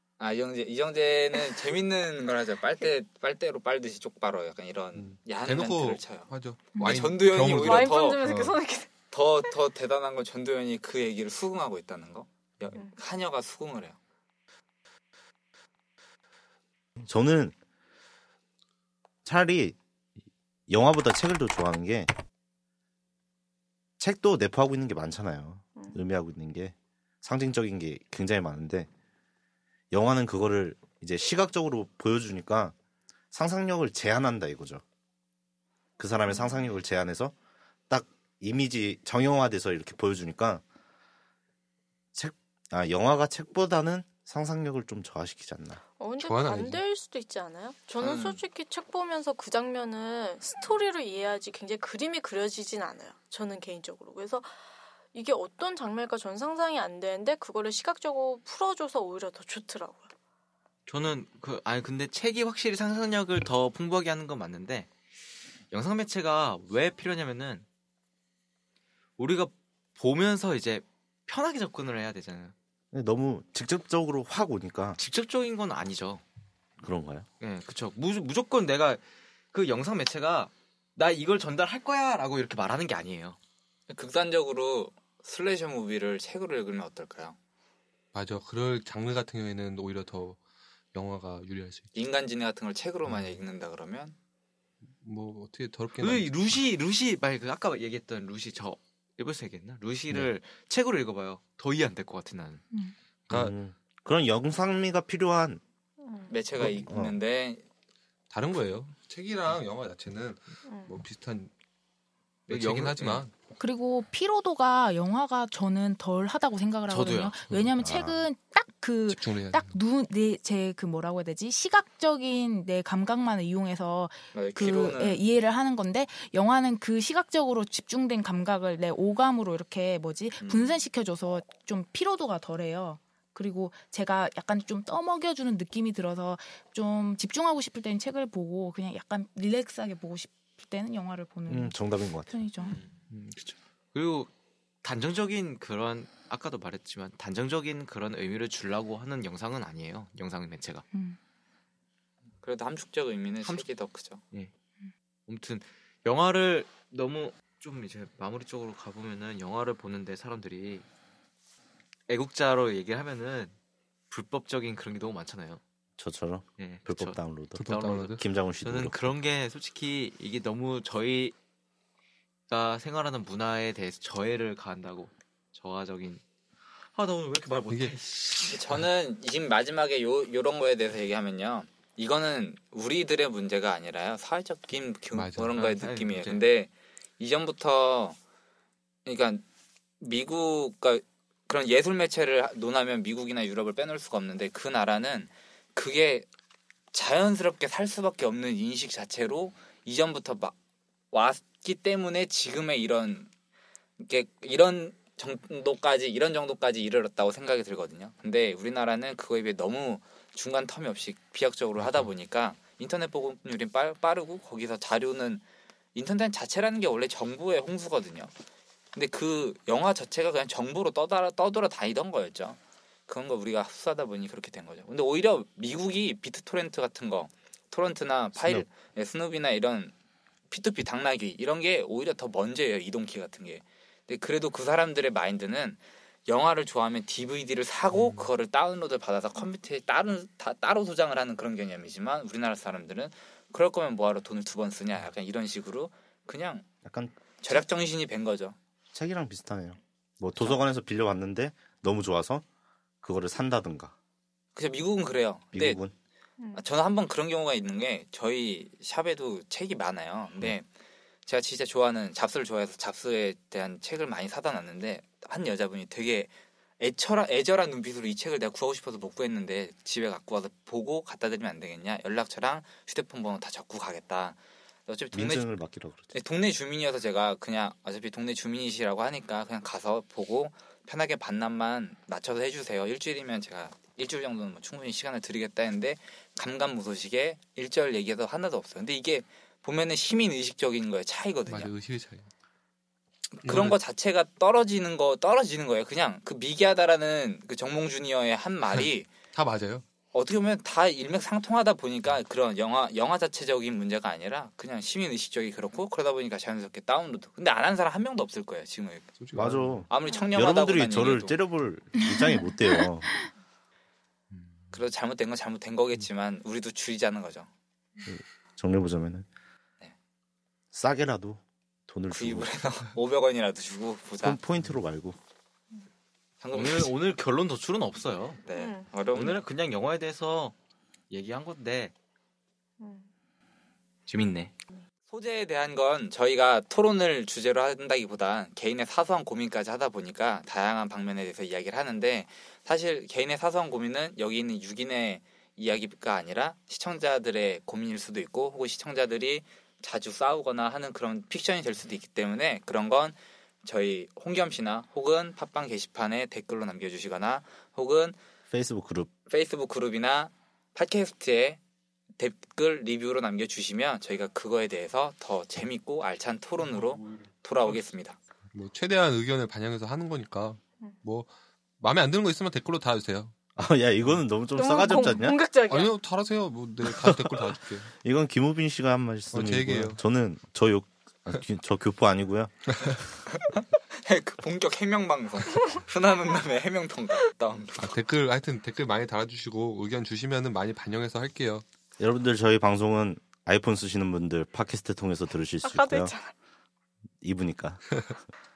아 이정재 이정재는 재밌는 걸 하죠. 빨대 빨대로 빨듯이 쪽바로 약간 이런 음. 야한 대놓고 멘트를 쳐요. 하죠. 근데 와인 전두현이 병으로. 오히려 와인 더- 뿜으면서 이렇게 어. 손을 이렇게. 더 더 대단한 건 전도연이 그 얘기를 수긍하고 있다는 거. 여- 음. 한여가 수긍을 해요. 저는 차라리 영화보다 책을 더 좋아하는 게 책도 내포하고 있는 게 많잖아요. 음. 의미하고 있는 게 상징적인 게 굉장히 많은데 영화는 그거를 이제 시각적으로 보여주니까 상상력을 제한한다 이거죠. 그 사람의 상상력을 제한해서 딱 이미지 정형화돼서 이렇게 보여주니까 책, 아 영화가 책보다는 상상력을 좀 저하시키지 않나. 어, 근데 좋아하는 아니지. 반대일 수도 있지 않아요? 저는 음. 솔직히 책 보면서 그 장면을 스토리로 이해하지 굉장히 그림이 그려지진 않아요. 저는 개인적으로. 그래서 이게 어떤 장면일까 전 상상이 안 되는데 그거를 시각적으로 풀어줘서 오히려 더 좋더라고요. 저는 그 아니 근데 책이 확실히 상상력을 더 풍부하게 하는 건 맞는데 영상 매체가 왜 필요냐면은 우리가 보면서 이제 편하게 접근을 해야 되잖아요. 근데 네, 너무 직접적으로 확 오니까 직접적인 건 아니죠. 그런가요? 예, 그쵸. 무, 무조건 내가 그 영상 매체가 나 이걸 전달할 거야 라고 이렇게 말하는 게 아니에요. 극단적으로 슬래셔 무비를 책으로 읽으면 어떨까요? 맞아. 그럴 장르 같은 경우에는 오히려 더 영화가 유리할 수 있. 인간지네 같은 걸 책으로 만약 읽는다 그러면 뭐 어떻게 더럽게 그 루시, 루시, 말그 아까 얘기했던 루시 저 일본에서 얘기했나? 루시를 네. 책으로 읽어봐요. 더 이해 안 될 것 같아 나는. 그러니까 음, 그런 영상미가 필요한 네. 매체가 어, 어. 있는데 다른 거예요. 책이랑 영화 자체는 음. 뭐 비슷한 그 책이긴 영화- 하지만 그리고 피로도가 영화가 저는 덜 하다고 생각을 저도요. 하거든요. 왜냐하면 아. 책은 딱 그 음. 집중을 해야 돼. 딱 눈 내 제 그 뭐라고 해야 되지 시각적인 내 감각만을 이용해서 맞아요. 그 귀로는 예, 이해를 하는 건데 영화는 그 시각적으로 집중된 감각을 내 오감으로 이렇게 뭐지 음. 분산시켜줘서 좀 피로도가 덜해요. 그리고 제가 약간 좀 떠먹여주는 느낌이 들어서 좀 집중하고 싶을 때는 책을 보고 그냥 약간 릴렉스하게 보고 싶을 때는 영화를 보는 음, 정답인 것 같아요. 편이죠. 그리고 단정적인 그런 아까도 말했지만 단정적인 그런 의미를 주려고 하는 영상은 아니에요. 영상 매체가. 음. 그래도 함축적 의미는 함축- 색이 더 크죠. 아무튼 영화를 너무 좀 이제 마무리 쪽으로 가보면은 영화를 보는데 사람들이 애국자로 얘기를 하면은 불법적인 그런 게 너무 많잖아요. 저처럼 예, 불법 그쵸. 다운로드. 불법 다운로드. 김장훈 씨도 저는 그렇고. 그런 게 솔직히 이게 너무 저희가 생활하는 문화에 대해서 저해를 가한다고 저하적인 아나 오늘 왜 이렇게 말 못해 이게- 저는 지금 마지막에 요 요런 거에 대해서 얘기하면요. 이거는 우리들의 문제가 아니라요. 사회적인 그- 맞아. 그런 거의 아, 사회 느낌이에요. 문제. 근데 이전부터 그러니까 미국 그러니까 그런 예술 매체를 하- 논하면 미국이나 유럽을 빼놓을 수가 없는데 그 나라는 그게 자연스럽게 살 수밖에 없는 인식 자체로 이전부터 막 왔기 때문에 지금의 이런 이렇게 이런 정도까지 이런 정도까지 이르렀다고 생각이 들거든요. 근데 우리나라는 그거에 비해 너무 중간 텀이 없이 비약적으로 하다 보니까 인터넷 보급률이 빠- 빠르고 거기서 자료는 인터넷 자체라는 게 원래 정부의 홍수거든요. 근데 그 영화 자체가 그냥 정부로 떠돌아, 떠돌아 다니던 거였죠. 그런 거 우리가 흡수하다 보니 그렇게 된 거죠. 근데 오히려 미국이 비트토렌트 같은 거, 토렌트나 파일, 스눕. 예, 스눕이나 이런 P2P 당나귀 이런 게 오히려 더 먼저예요. 이동키 같은 게. 근데 그래도 그 사람들의 마인드는 영화를 좋아하면 음. DVD를 사고 그거를 다운로드 받아서 컴퓨터에 따로 다, 따로 소장을 하는 그런 개념이지만 우리나라 사람들은 그럴 거면 뭐하러 돈을 두 번 쓰냐 약간 이런 식으로 그냥 약간 절약 정신이 된 거죠. 책이랑 비슷하네요. 뭐 도서관에서 빌려봤는데 너무 좋아서 그거를 산다든가. 그래서 미국은 그래요. 근데 미국은 아, 저는 한번 그런 경우가 있는 게 저희 샵에도 책이 많아요. 근데 제가 진짜 좋아하는 잡스를 좋아해서 잡스에 대한 책을 많이 사다 놨는데 한 여자분이 되게 애처라, 애절한 눈빛으로 이 책을 내가 구하고 싶어서 못 구했는데 집에 갖고 와서 보고 갖다 드리면 안 되겠냐? 연락처랑 휴대폰 번호 다 적고 가겠다. 어차피 동네 민증을 맡기라 그러죠. 네, 동네 주민이어서 제가 그냥 어차피 동네 주민이시라고 하니까 그냥 가서 보고 편하게 반납만 맞춰서 해주세요. 일주일이면 제가 일주일 정도는 뭐 충분히 시간을 드리겠다 했는데 감감무소식에 일절 얘기해서 하나도 없어요. 근데 이게 보면은 시민 의식적인 거의 차이거든요. 맞아 의식의 차이. 그런 이거는- 거 자체가 떨어지는 거 떨어지는 거예요. 그냥 그 미개하다라는 그 정몽 주니어의 한 말이 다 맞아요. 어떻게 보면 다 일맥상통하다 보니까 그런 영화 영화 자체적인 문제가 아니라 그냥 시민 의식적이 그렇고 그러다 보니까 자연스럽게 다운로드. 근데 안 한 사람 한 명도 없을 거예요 지금 솔직히 맞아. 말하면. 아무리 청렴하다고 여러분들이 만 저를 째려볼 입장이 못 돼요. 그래도 잘못된 건 잘못된 거겠지만 우리도 줄이자는 거죠. 정리해보자면은 네. 싸게라도 돈을 주고 구입을 해서 500원이라도 주고 보자. 폰- 포인트로 말고 방금 오늘 오늘 결론 도출은 없어요. 네 음. 어려운 오늘은 그냥 영화에 대해서 얘기한 건데 음. 재밌네. 소재에 대한 건 저희가 토론을 주제로 한다기보다 개인의 사소한 고민까지 하다 보니까 다양한 방면에 대해서 이야기를 하는데 사실 개인의 사소한 고민은 여기 있는 6인의 이야기가 아니라 시청자들의 고민일 수도 있고 혹은 시청자들이 자주 싸우거나 하는 그런 픽션이 될 수도 있기 때문에 그런 건 저희 홍겸 씨나 혹은 팟빵 게시판에 댓글로 남겨주시거나 혹은 페이스북 그룹 페이스북 그룹이나 팟캐스트에 댓글 리뷰로 남겨주시면 저희가 그거에 대해서 더 재밌고 알찬 토론으로 돌아오겠습니다. 뭐 최대한 의견을 반영해서 하는 거니까 음. 뭐 마음에 안 드는 거 있으면 댓글로 달아주세요. 아, 야 이거는 너무 좀 싸가지 없지 않냐? 공격적이야. 아니요 달아세요. 뭐 내가 다 댓글 달아줄게. 이건 김우빈 씨가 한 어, 제 얘기예요. 말씀이고요. 저는 저 욕, 아, 기- 저 교포 아니고요. 그 본격 해명 방송 흔한 음남의 해명 통과. 다음. 아, 댓글 하여튼 댓글 많이 달아주시고 의견 주시면은 많이 반영해서 할게요. 여러분들 저희 방송은 아이폰 쓰시는 분들 팟캐스트 통해서 들으실 수 아까도 있고요. 했잖아. 이브니까.